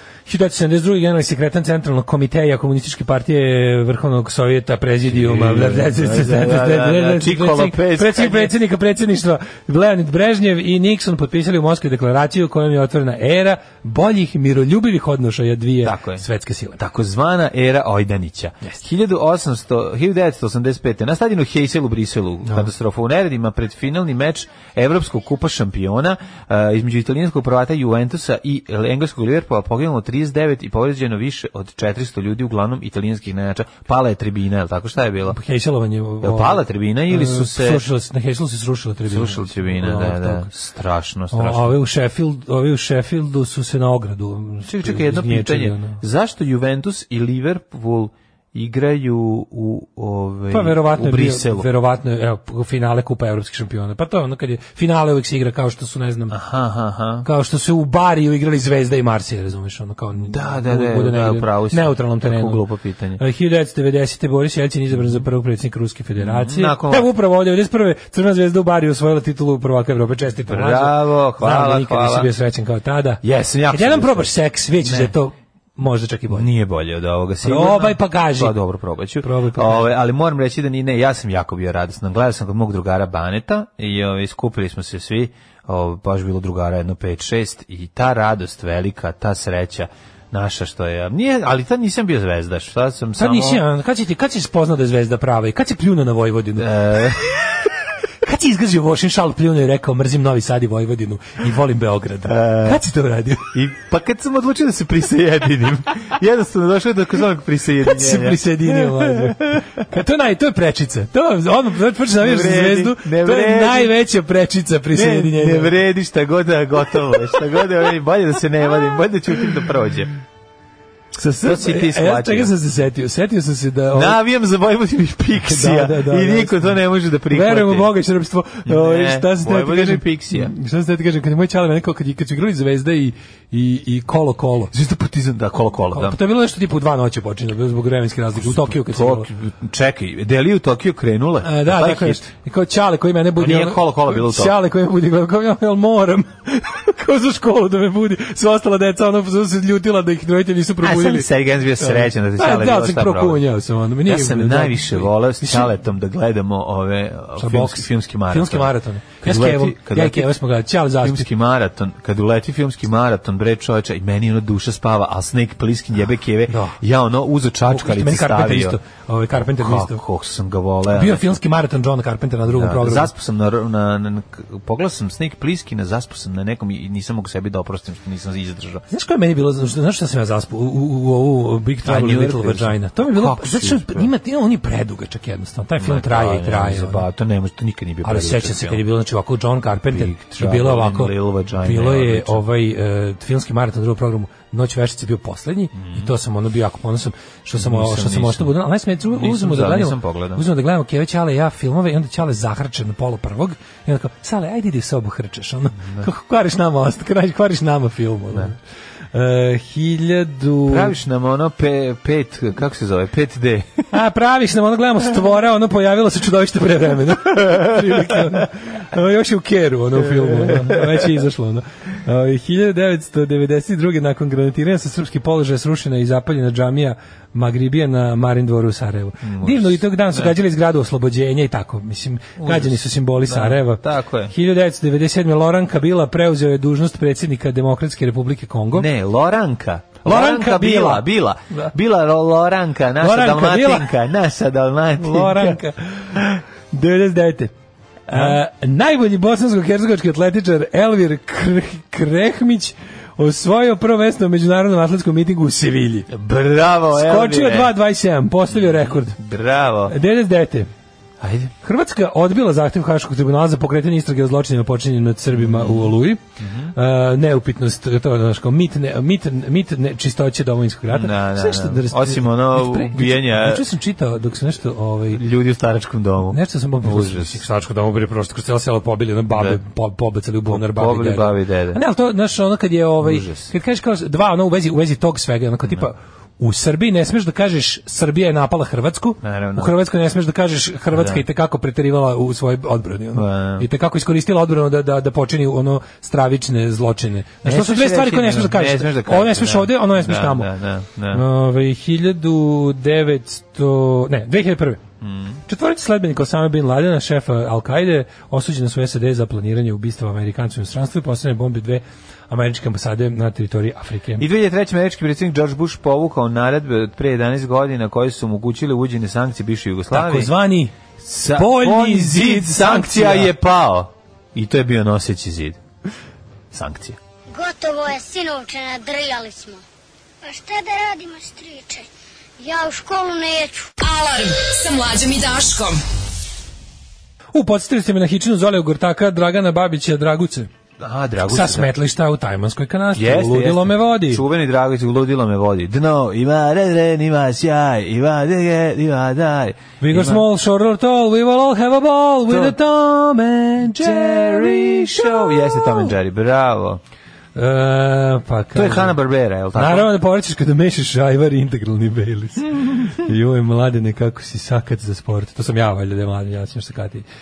1972. generalni sekretar Centralnog komiteja komunističke partije Vrhovnog sovjeta prezidijuma Da, da, da, da, Čiko Lopez. predsjednik predsjednika predsjedništva Leonid Brežnjev i Nixon potpisali u Moskvi deklaraciju kojom je otvorena era boljih miroljubivih odnošaja dvije Tako je. svetske sile. takozvana era Ojdanića. 1800, 1985. na stadionu Heysel u Briselu, katastrofa u neredima pred finalni meč Evropskog kupa šampiona eh, između italijanskog prvata Juventusa i engleskog Liverpoola poginulo 39 i povređeno više od 400 ljudi, uglavnom italijanskih najjača. Pala je tribina, je li tako šta je bilo? Hejselovanje. e, Je li pala tribina ili su se... Srušila se, na Hejselu se srušila tribina. Slušali tribina, Ono, da, da. tako. Strašno, O, strašno. Ovi u, Sheffield, ovi u Sheffieldu su se na ogradu. Čekaj, čekaj, jedno izgnječili, pitanje. ono. Zašto Juventus i Liverpool igraju u ove Pa verovatno u je bio, Briselu? verovatno je, evo, u finale kupa evropskih šampiona. Pa to je ono kad je finale uvek se igra kao što su ne znam Aha, aha, aha. kao što su u Bariju igrali Zvezda i Marsija, razumeš, ono kao Da, da, da, da, bude negde upravo si. neutralnom terenu. Kako glupo pitanje. E, 1990. Boris Jelcin izabran za prvog predsjednika Ruske federacije. Nakon- Evo upravo ovdje, 91. Crna zvezda u Bariju osvojila titulu prvaka Evrope. Čestito. mlađo. Bravo, hvala, Znam da nikad hvala. nisi bio srećen kao tada. Jesam, jako Kad sam jedan bio probaš seks, vidjet ćeš da je to možda čak i bolje. Nije bolje od ovoga sigurno. Probaj pa kaži. Pa dobro, probaću. Probaj pa kaži. Ove, ali moram reći da ni ne, ja sam jako bio radostan. Gledao sam kod mog drugara Baneta i ove, skupili smo se svi, ove, baš bilo drugara jedno 5-6 i ta radost velika, ta sreća naša što je, nije, ali tad nisam bio zvezdaš, sad sam Sad samo... Pa, nisi, a, kad si, ti, kad si spoznao da je zvezda prava i kad si pljuno na Vojvodinu? E. kad si izgazio Vošin šal pljuno i rekao mrzim Novi Sad i Vojvodinu i volim Beograd? E. kad si to uradio? I, pa kad sam odlučio da se prisajedinim, jednostavno došao je do kozovnog Kad si se prisajedinjenja. prisjedinio, mlađe? Kad to, naj, to je prečica. To, ono, prvo što navijaš za vredi, zvezdu, ne to je vredi. najveća prečica Ne, prisjedinjenja. ne vredi šta god da gotovo, je, šta god da je, bolje da se ne vadim, bolje da ćutim da prođe. Sa sve- To si ti e, shvatio. Ja čega sam se setio? Setio sam se da... ovo- Navijam za Vojvodinu i Piksija Da, da, da, i niko jasno. to ne može da prihvati. Verujem u Boga i srpstvo. Ovaj, Ne, šta se te Vojvodina kažem? i Piksija. Šta se te kažem? Kad je moj čale mene kao kad, je- kad su igrali Zvezda i, i, i Kolo Kolo. Zvezda Partizan, da, kolo kolo, da. Pa to je bilo nešto tipa u dva noće počinje, bilo zbog vremenske razlike. U Tokiju kad se igralo. Tok- čekaj, deli u Tokiju krenule. E, da, Pa Taj tako je. hit. Pa I kao Ćale koji mene budi. nije ono- Kolo Kolo bilo u Tokiju. Ćale koji me budi, kao ja, jel moram. kao za školu da me budi. Sva ostala deca ono su se ljutila da ih roditelji nisu A probudili. sam Sergens bio srećan da se A, Ćale da, bilo sam šta probao. prokunjao sam ono. mi nije Ja sam bilo, da. najviše voleo s Mislim, Čaletom da gledamo ove o, Sa filmski, boks. filmski maraton. Filmski maraton. Ja Kad s uleti- Kevom, kad ja i uleti Kevom smo gledali. Ćale zaspit. Filmski maraton, kad uleti filmski maraton, bre čoveče, i meni ono duša spava, a Snake Plissken jebe keve, Da. ja ono uzo Isto čačkalice Meni Carpenter stavio. isto. Ovaj Carpenter mi isto. Kako sam ga voleo. Bio je filmski maraton John Carpenter na drugom Da, programu. Zaspao sam na, na, na, na pogledao sam Snake Plissken, zaspao sam na nekom i i nisam mogu sebi da oprostim što nisam izdržao. Znaš ko je meni bilo, znaš, znaš šta sam ja zaspao u, u, u ovu Big Trouble in New Little York, Vagina? To mi je bilo, Kako zato si što uspeo? ima, ima, on je predugačak jednostavno, taj film traje i traje. ono. Ba, to ne može, to nikad nije bio. Ali predugačak sećam se film. kad je bilo znači ovako John Carpenter Big i Trouble bilo in ovako Little Vagina, bilo je odlično. ovaj e, filmski maraton u drugom programu Noć veštice je bio poslednji i to sam ono bio jako ponosan što sam Nisam, što sam nisam. ostao budan. Alaj smet Nisam uzmemo da za- gledamo. nisam pogledao. Uzmemo da gledamo Keve Ćale i ja filmove i onda Ćale zahrčen na polu prvog i onda kao Sale ajde idi u sobu hrčeš ono. Kako kvariš nama ost, kvariš, kvariš nama film ono. E, hiljadu... Praviš nam ono pe, pet, kako se zove, 5D. A praviš nam, ono gledamo stvora, ono pojavilo se čudovište pre vremena. Prilike, ono. Ono, još je u keru, ono u filmu, ono. već je izašlo. Ono. A, 1992. nakon granatiranja sa srpski položaj srušena i zapaljena džamija Magribija na Marin dvoru u Sarajevu. Mm, Divno i tog dana su gađali zgradu oslobođenja i tako. Mislim, gađani su simboli Sarajeva. tako je. 1997. Loran Kabila preuzeo je dužnost predsjednika Demokratske republike Kongo. Ne, Loranka. Loranka bila. bila, bila. Da. Bila Ro- Loranka, naša Loranka dalmatinka, naša dalmatinka. Loranka. 99. A, najbolji bosansko-hercegovački atletičar Elvir Kr Krehmić osvojio prvo mesto na međunarodnom atletskom mitingu u Sevilji. Bravo, Skočio Elvire. 2.27, postavio rekord. Bravo. 99. Ajde. Hrvatska odbila zahtev Haškog tribunala za pokretanje istrage o zločinima počinjenim nad Srbima u Oluji. Mhm. E, neupitnost, to je znaš, kao mit, ne, mit, mit ne, čistoće domovinskog rata. Da, da, Sve što da. ras- Osim ono Pre- ubijenja- Juče sam čitao dok sam nešto... Ovaj, Ljudi u staračkom domu. Nešto sam pobili. Užas. Sačko da mu bi prosto kroz celo selo pobili, na babe Da. po, pobacali u bunar babi. pobili babi i dede. A ne, ali to znaš ono kad je ovaj Užas. kad kažeš kao dva ono u vezi u vezi tog svega, onako tipa U Srbiji ne smeš da kažeš Srbija je napala Hrvatsku. Naravno. U Hrvatskoj ne smeš da kažeš Hrvatska Da. i tekako preterivala u svojoj odbrani. Ono. Da, da. I tekako iskoristila odbranu da, da, da počini ono stravične zločine. Znaš, Ne to su smeš dve stvari reći, koje ne smeš da ne kažeš. smeš da Ovo ne kažeš, smeš da. ovde, ono ne smeš Da, tamo. da, da, da. Ove, 1900... Ne, 2001. Mhm. Mm. Četvorica sledbenika Osama Bin Ladena, šefa Al-Qaide, osuđena su u SAD za planiranje ubistava Amerikancu u inostranstvu i posljedne bombe dve američke ambasade na teritoriji Afrike. I 2003. američki predsjednik George Bush povukao naredbe od pre 11 godina koje su omogućile uđene sankcije bivše Jugoslavije. Takozvani Sa- spoljni zid sankcija. sankcija je pao. I to je bio noseći zid. Sankcija. Gotovo je, sinovče, nadrljali smo. A šta da radimo, striče? Ja u školu neću. Alarm sa mlađom i Daškom. U, podsjetili ste me na hičinu Zole Gortaka, Dragana Babića, Draguce. A, drago Sa smetlišta u Tajmanskoj kanastri. Ludilo me vodi. Čuveni Dragović, ludilo me vodi. Dno, ima redren, ima sjaj, ima dege, ima daj. Big or Ima- small, short or tall, we will all have a ball with the Tom and Jerry show. Jeste Tom and Jerry, bravo. E, pa To je kaže- Hanna Barbera, je li tako? Naravno da povrćeš kada mešaš ajvar i integralni Baileys. Joj, mladene, kako si sakac za sport. To sam ja, valjda da je mladen, ja sam još sakatiji.